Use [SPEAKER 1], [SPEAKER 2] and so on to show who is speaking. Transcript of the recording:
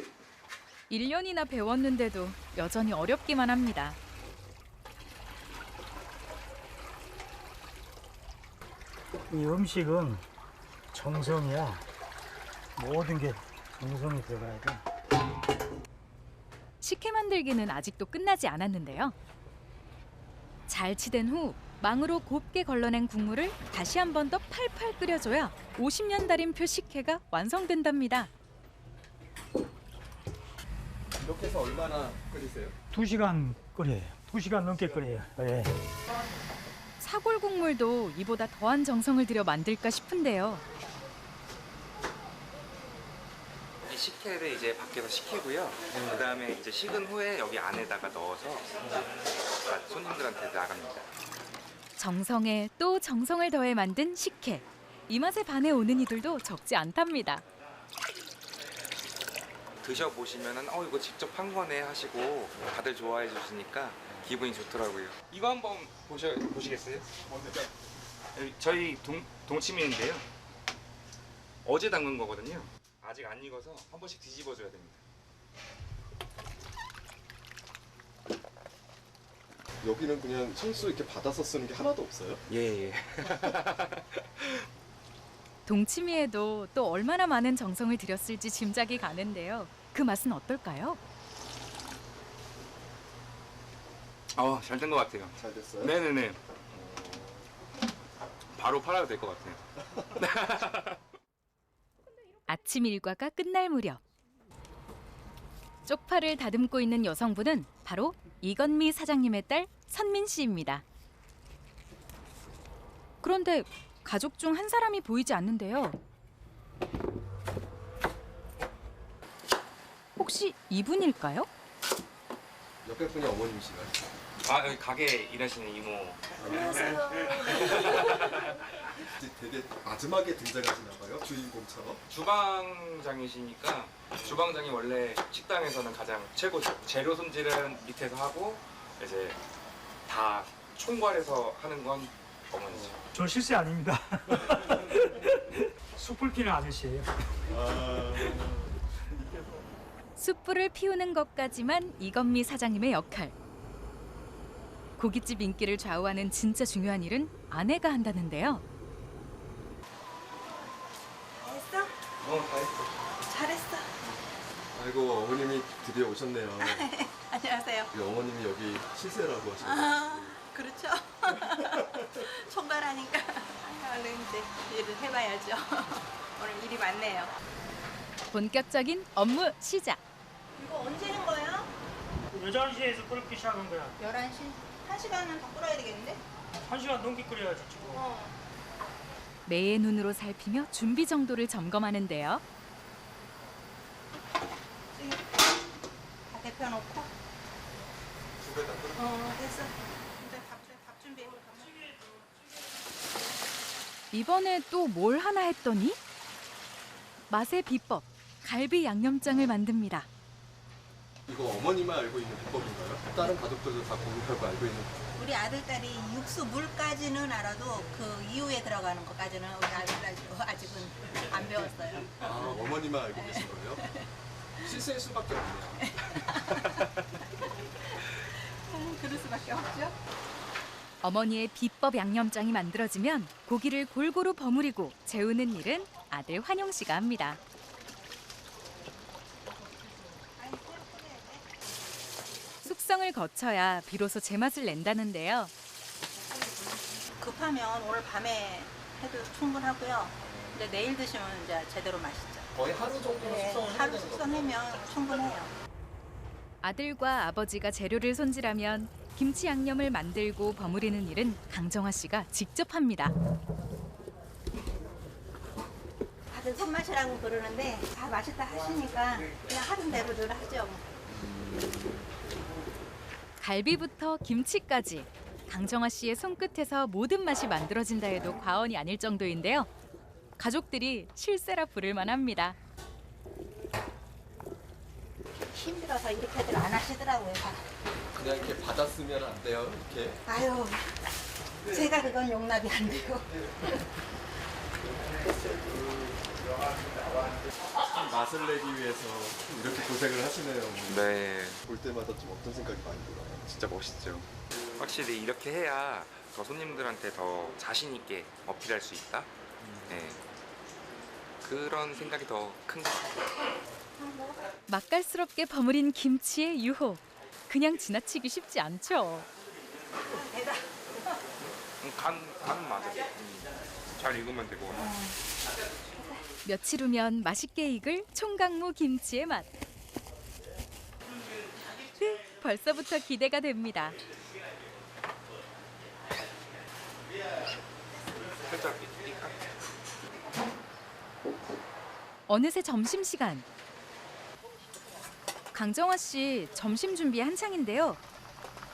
[SPEAKER 1] 1년이나 배웠는데도 여전히 어렵기만 합니다.
[SPEAKER 2] 이 음식은 정성이야. 모든 게 정성이 들어가야 돼.
[SPEAKER 1] 식혜 만들기는 아직도 끝나지 않았는데요. 잘 치댄 후 망으로 곱게 걸러낸 국물을 다시 한 번 더 팔팔 끓여줘야 50년 달인 표 식혜가 완성된답니다.
[SPEAKER 3] 해서 얼마나 끓이세요?
[SPEAKER 2] 두 시간 끓여요. 두 시간 넘게 끓여요. 예.
[SPEAKER 1] 사골 국물도 이보다 더한 정성을 들여 만들까 싶은데요.
[SPEAKER 4] 이 식혜를 이제 밖에서 식히고요. 그 다음에 이제 식은 후에 여기 안에다가 넣어서 손님들한테 나갑니다.
[SPEAKER 1] 정성에 또 정성을 더해 만든 식혜. 이 맛에 반해 오는 이들도 적지 않답니다.
[SPEAKER 4] 드셔보시면은 어 이거 직접 한 거네 하시고 다들 좋아해 주시니까 기분이 좋더라고요. 이거 한번 보셔 보시겠어요? 여기 저희 동 동치미인데요. 어제 담근 거거든요. 아직 안 익어서 한 번씩 뒤집어 줘야 됩니다.
[SPEAKER 3] 여기는 그냥 손수 이렇게 받아서 쓰는 게 하나도 없어요?
[SPEAKER 4] 예 예.
[SPEAKER 1] 동치미에도 또 얼마나 많은 정성을 들였을지 짐작이 가는데요. 그 맛은 어떨까요?
[SPEAKER 4] 어 잘 된 것 같아요.
[SPEAKER 3] 잘 됐어요?
[SPEAKER 4] 네네네. 바로 팔아도 될 것 같아요.
[SPEAKER 1] 아침 일과가 끝날 무렵 쪽파를 다듬고 있는 여성분은 바로 이건미 사장님의 딸 선민 씨입니다. 그런데 가족 중 한 사람이 보이지 않는데요. 혹시 이분일까요?
[SPEAKER 3] 옆에 분이 어머님이시나요?
[SPEAKER 4] 아 여기 가게 일하시는 이모.
[SPEAKER 3] 이제 되게 마지막에 등장하시나 봐요 주인공처럼
[SPEAKER 4] 주방장이시니까 주방장이 원래 식당에서는 가장 최고죠. 재료 손질은 밑에서 하고 이제 다 총괄해서 하는 건 어머니죠.
[SPEAKER 2] 저 실세 아닙니다. 숯불 피는 아저씨예요.
[SPEAKER 1] 숯불을 피우는 것까지만 이건미 사장님의 역할. 고깃집 인기를 좌우하는 진짜 중요한 일은 아내가 한다는데요.
[SPEAKER 5] 했어?
[SPEAKER 4] 어, 다 했어.
[SPEAKER 5] 잘했어.
[SPEAKER 3] 아이고 어머님이 드디어 오셨네요
[SPEAKER 5] 안녕하세요.
[SPEAKER 3] 우리 어머님이 여기 시세라고 하시네요
[SPEAKER 5] 아, 그렇죠. 총괄하니까 얼른 이제 일을 해봐야죠. 오늘 일이 많네요.
[SPEAKER 1] 본격적인 업무 시작.
[SPEAKER 5] 이거 언제 는 거야?
[SPEAKER 2] 11시에서 끓기 시작한 거야.
[SPEAKER 5] 11시? 1시간은 더 끓어야 되겠는데?
[SPEAKER 2] 한 시간 넘게 끓여야지 지금.
[SPEAKER 5] 어.
[SPEAKER 1] 매의 눈으로 살피며 준비 정도를 점검하는데요.
[SPEAKER 5] 다 데펴놓고. 어, 됐어. 이제 밥, 준- 밥 준비해.
[SPEAKER 1] 이번에 또 뭘 하나 했더니 맛의 비법 갈비 양념장을 만듭니다.
[SPEAKER 3] 이거 어머니만 알고 있는 비법인가요? 다른 가족들도 다 공유하고 알고 있는
[SPEAKER 5] 우리 아들, 딸이 육수 물까지는 알아도 그 이후에 들어가는 것까지는 우리 아들, 딸이 아직은 안 배웠어요.
[SPEAKER 3] 아 어머니만 알고 계신 거예요? 실세일 수밖에 없네요
[SPEAKER 5] 음, 그럴 수밖에 없죠.
[SPEAKER 1] 어머니의 비법 양념장이 만들어지면 고기를 골고루 버무리고 재우는 일은 아들 환용 씨가 합니다. 숙성을 거쳐야 비로소 제맛을 낸다는데요.
[SPEAKER 5] 급하면 오늘 밤에 해도 충분하고요. 이제 내일 드시면 이제 제대로 맛있죠.
[SPEAKER 3] 거의 하루 정도
[SPEAKER 5] 네,
[SPEAKER 3] 숙성을
[SPEAKER 5] 하루? 숙성하면 충분해요.
[SPEAKER 1] 아들과 아버지가 재료를 손질하면 김치 양념을 만들고 버무리는 일은 강정화 씨가 직접 합니다.
[SPEAKER 5] 다들 손맛이라고 그러는데 다 맛있다 하시니까 그냥 하던 대로들 하죠.
[SPEAKER 1] 갈비부터 김치까지 강정화 씨의 손끝에서 모든 맛이 만들어진다 해도 과언이 아닐 정도인데요. 가족들이 실세라 부를 만합니다.
[SPEAKER 5] 힘들어서 이렇게들 안 하시더라고요. 다.
[SPEAKER 3] 그냥 이렇게 받았으면 안 돼요 이렇게
[SPEAKER 5] 아유, 제가 그건 용납이 안 돼요.
[SPEAKER 3] 맛을 내기 위해서 이렇게 고생을 하시네요 어머니.
[SPEAKER 4] 네.
[SPEAKER 3] 볼 때마다 좀 어떤 생각이 많이 들어요?
[SPEAKER 4] 진짜 멋있죠. 확실히 이렇게 해야 더 손님들한테 더 자신 있게 어필할 수 있다. 네. 그런 생각이 더 큰 것 같아요.
[SPEAKER 1] 맛깔스럽게 버무린 김치의 유혹. 그냥 지나치기 쉽지 않죠.
[SPEAKER 4] 간, 간 맞아. 음. 잘 익으면 되고.
[SPEAKER 1] 며칠 후면 맛있게 익을 총각무 김치의 맛. 네, 벌써부터 기대가 됩니다. 어느새 점심시간. 강정화 씨 점심 준비 한창인데요.